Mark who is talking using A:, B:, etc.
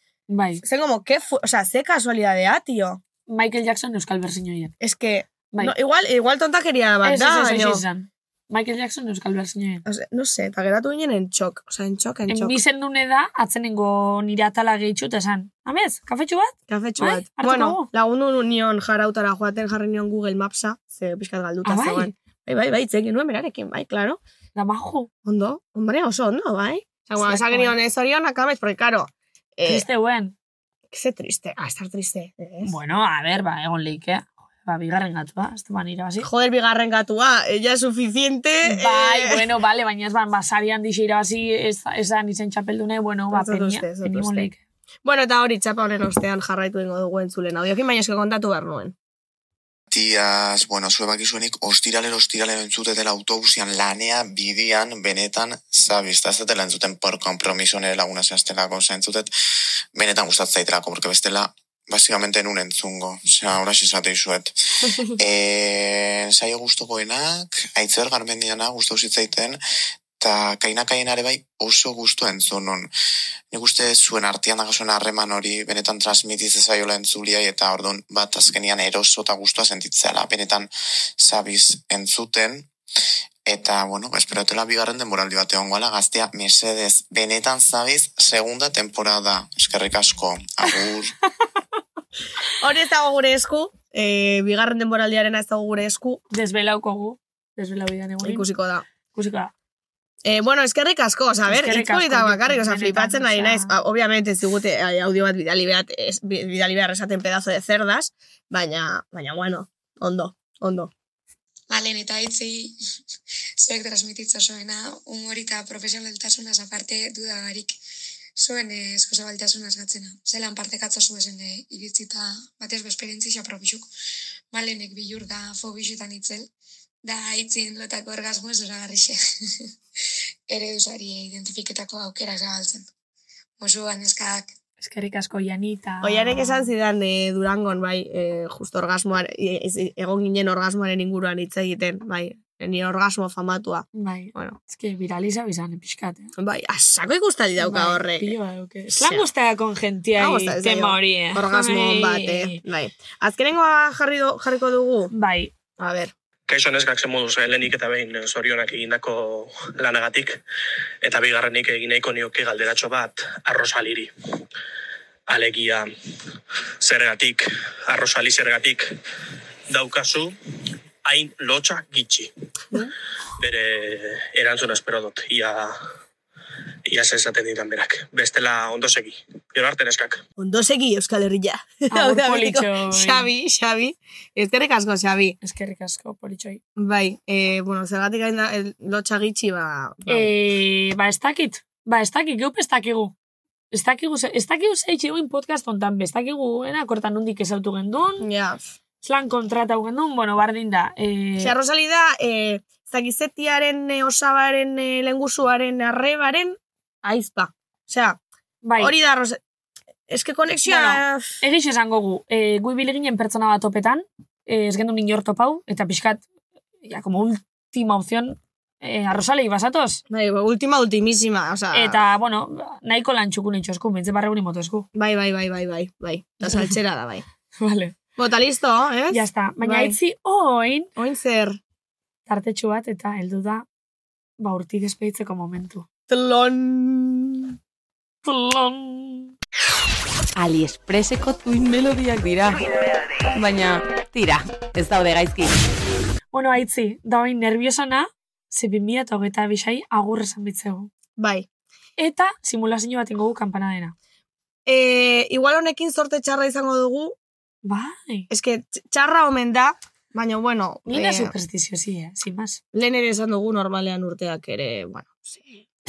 A: Bai,
B: zen como, que, fu- osea, ze kasualidadea, tio.
A: Michael Jackson euskal berzinoiak.
B: Es que,
A: Bai.
B: No, igual, igual tontakeria bat
A: ez, ez,
B: da,
A: ez, ez,
B: baino-
A: izan. Michael Jackson euskal berzinoiak.
B: Ose, no sé, eta geratu ginen en txok, osea, en txok, en txok.
A: Bizen nune da, atzenengo nire atala gehitxu eta esan. Amez, kafetxu bat?
B: Kafetxo
A: Bai,
B: bat.
A: hartuko
B: Bueno,
A: dugu.
B: lagundu nion jarautara joaten jarri nion Google Mapsa, ze pixkat galduta
A: Ah, bai?
B: zegoen. Bai, bai, bai, itzen genuen berarekin, bai, klaro.
A: Da majo.
B: Ondo, hombre, oso ondo, bai. Osea, bueno,
A: Zelako,
B: esan genion eh, ez hori honak amets, porque, karo, eh,
A: Triste guen.
B: ze triste, ah, estar triste. ez?
A: Bueno, a ber, ba, egon leike. Ba, bigarren gatua, ez da ban irabazi.
B: Joder, bigarren gatua, ella es suficiente.
A: Bai,
B: eh,
A: bueno, bale, baina ez ban, ba, basarian dixe irabazi, ez, ez da nizen txapeldune, bueno, ba,
B: Ez dut
A: penia,
B: uste, ez dut
A: penimo
B: uste.
A: leike.
B: Bueno, eta hori txapa honen ostean jarraitu ingo dugu entzulen audiokin, baina eske kontatu behar nuen.
C: Tiaz, bueno, zue bakizuenik, ostiralero ostiralero entzutetela autobusian lanea, bidian, benetan, zabiz, eta ez dutela entzuten por kompromiso nire laguna zehaztelako, osea, entzutet, benetan gustatzen zaitelako, porque bestela, basikamente nun entzungo, osea, horaxe esate izuet. Eh, e, saio gustokoenak, aitzer garmendiana gustau zitzaiten, eta kainakaien are bai oso gustu entzunun. Nik uste zuen artean dagazuen harreman hori benetan transmitiz ezaiola entzuliai eta orduan bat azkenian eroso eta guztua sentitzela benetan zabiz entzuten eta bueno, esperatela bigarren denboraldi bat egon gala gaztea mesedez benetan zabiz segunda temporada eskerrik asko, agur
B: Hori ez dago gure esku, e, bigarren denboraldiaren ez dago gure esku.
A: Desbelauko gu, desbelau bidan egun.
B: Ikusiko da.
A: Ikusiko da.
B: Eh, bueno, eskerrik asko, oza, ber,
A: Eskerrik asko,
B: itzpolita bakarrik, oza,
A: benetan,
B: flipatzen ari
A: osea.
B: naiz, Ba, obviamente ez digute eh, audio bat bidali behar, ez, bi- bidali behar esaten pedazo de cerdas, baina, baina, bueno, ondo, ondo.
D: Malen eta itzei, zuek transmititza zoena, humorita profesionaltasunaz aparte dudagarik zuen eh, eskozabaltasunaz gatzena. Zelan partekatza zuezen eh, iritzita batez besperientzia probixuk. Malenek bilur da fobixetan itzel, da itzin lotako orgasmo zoragarrixe. Ere duzari identifiketako aukera zabaltzen. Mosuan eskak.
A: Eskerrik asko janita.
B: Oianek esan zidan eh, Durangon, bai, eh, justo orgasmoaren, e- ez- egon ginen orgasmoaren inguruan hitz egiten, bai, ni orgasmo famatua.
A: Bai,
B: bueno.
A: ez que viraliza bizan, pixkat. Eh?
B: Bai, asako ikustaldi dauka
A: Bai,
B: horrek.
A: pilo badauke.
B: Osea.
A: Zelan guztia kon gentia
B: Hau gustatzen zaio.
A: tema hori, eh?
B: Orgasmo on bat, eh? Bai. Azkenengoa jarri do, jarriko dugu?
A: Bai.
B: A ber.
E: Kaixo neskak zen moduz, eh, lehenik eta behin eh, zorionak egindako lanagatik, eta bigarrenik egin nahiko nioke galderatxo bat arrosaliri. Alegia, zergatik, arrosali zergatik, daukazu, hain lotxa gitxi. Bere erantzuna espero dut, ia, ia zezaten ditan berak. Bestela ondo segi, gero arte neskak.
B: Ondo segi Euskal Herria.
E: Agur,
B: Hau da betiko,
E: politxoi.
B: Xabi, Xabi. Ezkerrik asko, Xabi.
A: Ezkerrik eh. asko, politxoi.
B: Bai, eh, bueno, zergatik hain da, el- lotxa gitxi, ba... ba.
A: Eh, ba, ez dakit. Ba, ez dakit, geup ez dakigu. Ez dakigu, ze- ez dakigu zeitxe eguin podcast ontan, be, ez dakigu, eh, ena, kortan hundik ezautu gendun.
B: Ja.
A: Zlan kontratau gendun, bueno, bardin da. Eh,
B: Osea, Rosali da, eh, zakizetiaren, eh, osabaren, eh, lengusuaren, arrebaren, aizpa. Osea,
A: Bai.
B: hori da, Rosa... Eske konexioa...
A: Bueno, egixo esango gu, e, gu ibili ginen pertsona bat topetan, e, ez gendu inor topau, eta pixkat, ja, como última opción, e, arrosalei basatoz.
B: Bai, última, ultimísima, osea...
A: Eta, bueno, nahiko lan txukun itxosku, bentze barre guri motosku.
B: Bai, bai, bai, bai, bai, bai. Eta saltxera da, bai.
A: vale.
B: Bota, listo, ez?
A: Ja está. Baina
B: Bai.
A: itzi, oin...
B: Oin zer.
A: Tartetxu bat, eta heldu da, ba, urtik despeditzeko momentu.
B: Tlon.
A: Tlon.
F: Aliexpreseko tuin melodiak dira. Baina, tira, ez daude gaizki.
A: Bueno, aitzi, da oin nerviosona, ze 2000 eta hogeita bisai agur esan bitzegu.
B: Bai.
A: Eta simulazio bat ingo gu kanpanadena.
B: E, igual honekin sorte txarra izango dugu.
A: Bai.
B: Eske tx- txarra omen da, baina bueno...
A: Ni na superstizio, si, eh? Sin más.
B: Lehen ere esan dugu normalean urteak ere, bueno, sí.